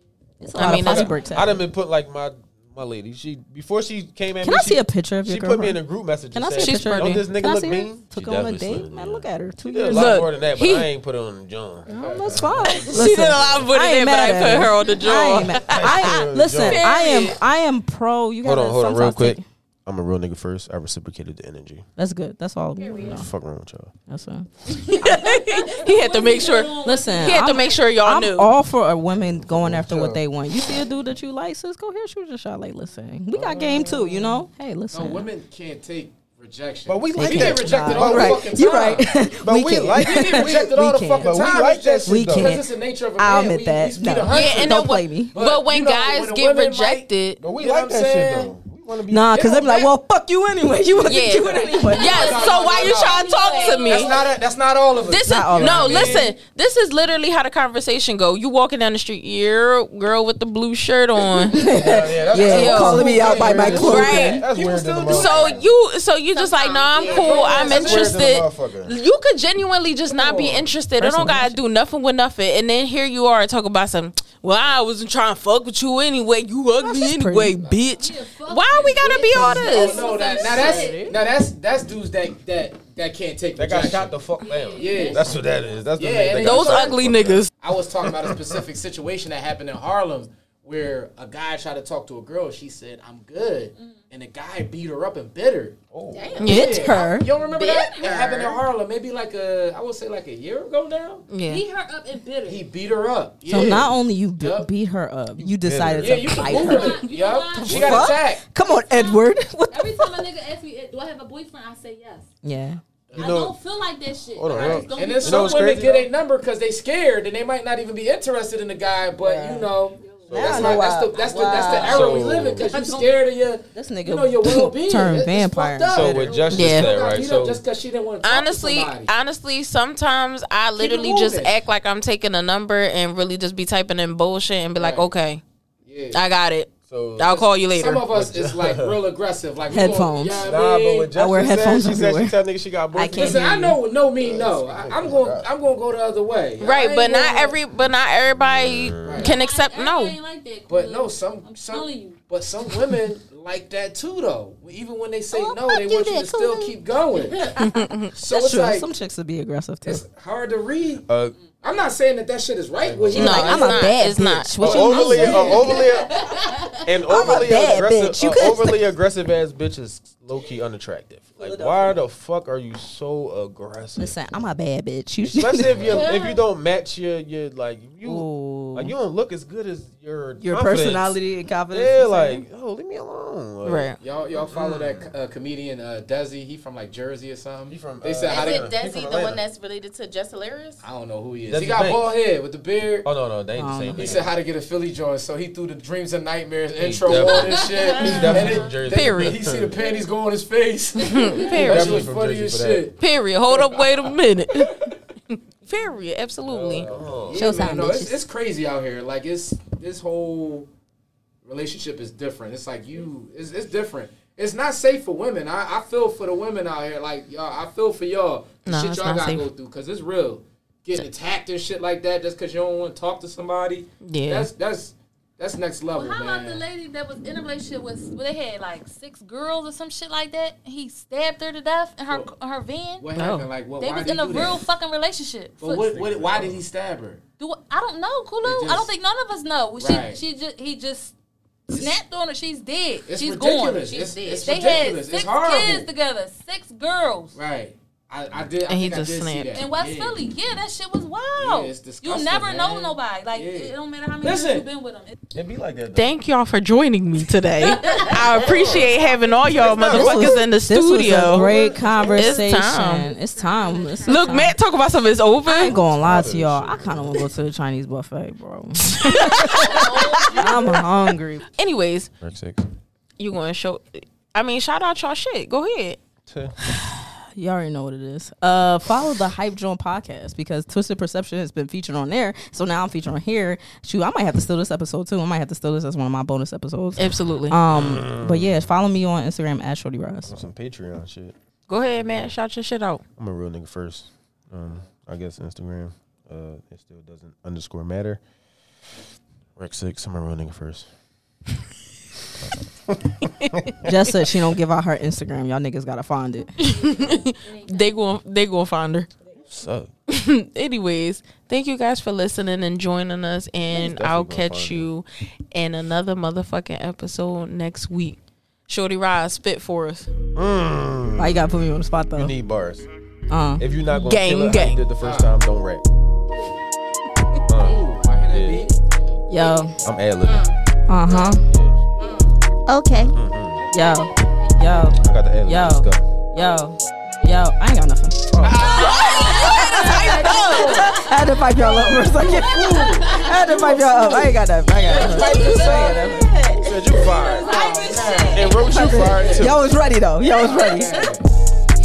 it's I mean, I that's- mean, breaks. I out. done been put like my my lady. She before she came at Can me. I she, see a picture of your She put me girlfriend? in a group message. Can and I see a said, picture of Don't her? this nigga Can I look see her? mean? Took her She on a definitely date. slim, Man, yeah. look at her. Two She did a years. lot Look, more than that, but he- I ain't put it on John. old. That's fine. She Listen, did a lot more than I that, but I ain't mad at put her on the I, jaw. ain't mad. I, I listen. Period. I am. I am pro. You Hold gotta on, hold on, sometimes real quick. take- I'm a real nigga first. I reciprocated the energy. that's good. That's all. we wanna know. Fuck wrong with y'all. That's fine. He had to make sure. Listen, He had to I'm- make sure y'all I'm knew. all for a woman going after what they want. You see a dude that you like, sis, go here, shoot your shot. Like, listen, we Oh, got game too. You know, hey, No, listen. women can't take rejection. But we like we that. get rejected all All the right, fucking you're time. right. But we can. like We get rejected all the We fucking can't. time. But we like that Rejection, shit, though. Because it's the nature of a man. I'll admit we, that. We speed No. a hundred. Yeah, and Don't no, play but, me. But when you know, guys when a get woman rejected, But we You know like what that I'm shit saying? though. We wanna be Nah, because they be like, that- well, fuck you anyway. You wasn't Yeah. doing anyway. yes. No, so no, why no, you no. trying to talk to me? That's not. A, that's not all of us. This is Not all of no. them. Listen, this is literally how the conversation go. You walking down the street, you girl with the blue shirt on. Yeah, yeah, that's Yeah, Yo. calling me out by my Right. clothes. Right. That's People weird. still than a do motherfucker. So you, so you just like, no, I'm cool. I'm That's weird than a interested. motherfucker. You could genuinely just not be interested. I don't Personal gotta do nothing with nothing. And then here you are talking about some. Well, I wasn't trying to fuck with you anyway. You ugly she's anyway, bitch. Why we gotta be all Oh, this? no, that, now that's now that's that's dudes that that that can't take They got rejection. shot the fuck down. Yeah. That's what that is. That's the Yeah, nigga that and got Those shot the ugly fuck down. niggas. I was talking about a specific situation that happened in Harlem where a guy tried to talk to a girl. She said, "I'm good," and the guy beat her up and bit her. It's her. You don't remember Bit that? It her. happened in Harlem, maybe like a I would say like a year ago now. Yeah. Beat her up and bitter. He beat her up. Yeah. So not only you b- Yup. beat her up, you decided yeah, you to can fight Google her. it. You know Yup. what? she got Fuck. attacked. Come on, Edward. What the- Every time a nigga asks me, do I have a boyfriend? I say yes. yeah. I know- don't feel like that shit. Hold on, I hold just on. don't And feel then know some what's like- women crazy, get though? a number because they scared and they might not even be interested in the guy. But you know, I that's, know not, that's why- the that's the that's the era we So- live in because you scared of your This nigga you know your well being turned vampire. So what Justice Yeah. said, right? So just because she didn't want to talk to Honestly, somebody. honestly, sometimes I literally it just moving. act like I'm taking a number and really just be typing in bullshit and be like, Right. okay, yeah. I got it. so I'll call you later. Some of us is like real aggressive, like we gonna- Headphones. yeah, I Nah, mean, but what Justice I wear headphones said, she said everywhere. she tell nigga she got a boyfriend. can't Listen, I know what no mean no. that's- I, I'm going. I'm going to go the other way. Right, I but ain't not gonna- every, but not everybody can accept. Everybody No, ain't like that. But Cool. no, some. I'm some telling you. But some women like that too, though. Even when they say Oh, no, fuck they you want you then, to still cool. keep going. so That's it's true. like Some chicks would be aggressive too. it's hard to read. Uh, I'm not saying that that shit is right with you. No, like, it's I'm a not. bad It's bitch. not. What a you overly, mean? a overly, an overly bad bitch. You aggressive, a could've overly aggressive ass bitch is low key unattractive. Like, why the fuck are you so aggressive? Listen, I'm a bad bitch. You Especially if you if you don't match your your like you Ooh. like you don't look as good as your your confidence. personality and confidence. Yeah, is like oh, leave me alone. Like, right. Y'all, y'all follow that uh, comedian uh, Desi? He from like Jersey or something. He from, They uh, said how Is they. it- Is He from Desi the Atlanta. one that's related to Just Hilarious? I don't know who he is. Desi he got Banks. bald head with the beard. Oh no, no, they ain't the same. Um, nigga. He said how to get a Philly joint, so he threw the dreams and nightmares intro definitely- on and shit. He's And definitely it- from Jersey. they- Period. He see the panties go on his face. That Period. Definitely shit from funny Jersey as for that. shit. Period. Hold up. Wait a minute. Period. Absolutely. Uh, Oh. Yeah, Showtime, man, no, it's, bitches. it's crazy out here. Like it's this whole relationship is different. It's like you, it's, it's different. It's not safe for women. I, I feel for the women out here. Like y'all, I feel for y'all. The No, shit it's y'all not gotta safe. go through because it's real. Getting attacked and shit like that just because you don't want to talk to somebody. Yeah. that's that's that's next level, How about the man. lady that was in a relationship with where they had like six girls or some shit like that? He stabbed her to death in her her van. what happened? Like, what? Oh. They why was did in he a do that? real fucking relationship. But what, what? Why did he stab her? Do I don't know, Kulu. It I just- don't think none of us know. Right. She she just he just snapped on her. She's dead. It's She's gone. ridiculous. She's It's- dead. it's they had ridiculous. It's six horrible. kids together, six girls Right. I, I did. I And he think I just did see snapped. that. in West Yeah. Philly. Yeah, that shit was wild. Yeah, it's you disgusting, never know man. nobody. Like Yeah. it don't matter how many Listen. years you've been with them. It be like that. Though. Thank y'all for joining me today. I appreciate having all y'all This was- motherfuckers in the this was a studio. great conversation. It's time. time. It's time. It's Look, time. Matt, talk about something. It's over. I ain't gonna lie to y'all. I kind of want to go to the Chinese buffet, bro. I'm hungry. Anyways, Six. you going to show? I mean, shout out y'all shit. Go ahead. You already know what it is. Uh, follow the Hype Joint podcast because Twisted Perception has been featured on there. So now I'm featured on here. Shoot, I might have to steal this episode too. I might have to steal this as one of my bonus episodes. Absolutely. Um, but yeah, follow me on Instagram at Shorty Ross. Some Patreon shit. Go ahead, Matt. Shout your shit out. I'm a real nigga first. Um, I guess Instagram. Uh, it still doesn't underscore matter. Rec six. I'm a real nigga first. Just said she don't give out her Instagram. Y'all niggas gotta find it. They going they going to find her. Suck. Anyways, thank you guys for listening and joining us and definitely I'll gonna catch find you in another motherfucking episode next week. Shorty Rise, spit for us. Why you gotta put me on the spot though? You Mm. need bars. Uh. If you're not gonna Gang, kill it how gang. you did the first time, don't rap. Uh, Ooh, I hear that Yeah. beat. Yo. I'm ad libbing. Uh huh. Okay. Yo. Yo. I got the ad lib. Yo. Let's go. Yo. Yo. I ain't got nothing. I had to pipe y'all up for a second. I had to pipe y'all up. I ain't got nothing. I ain't got nothing. You said you fired. and Roach, you fired too. Y'all was ready though. Y'all was ready.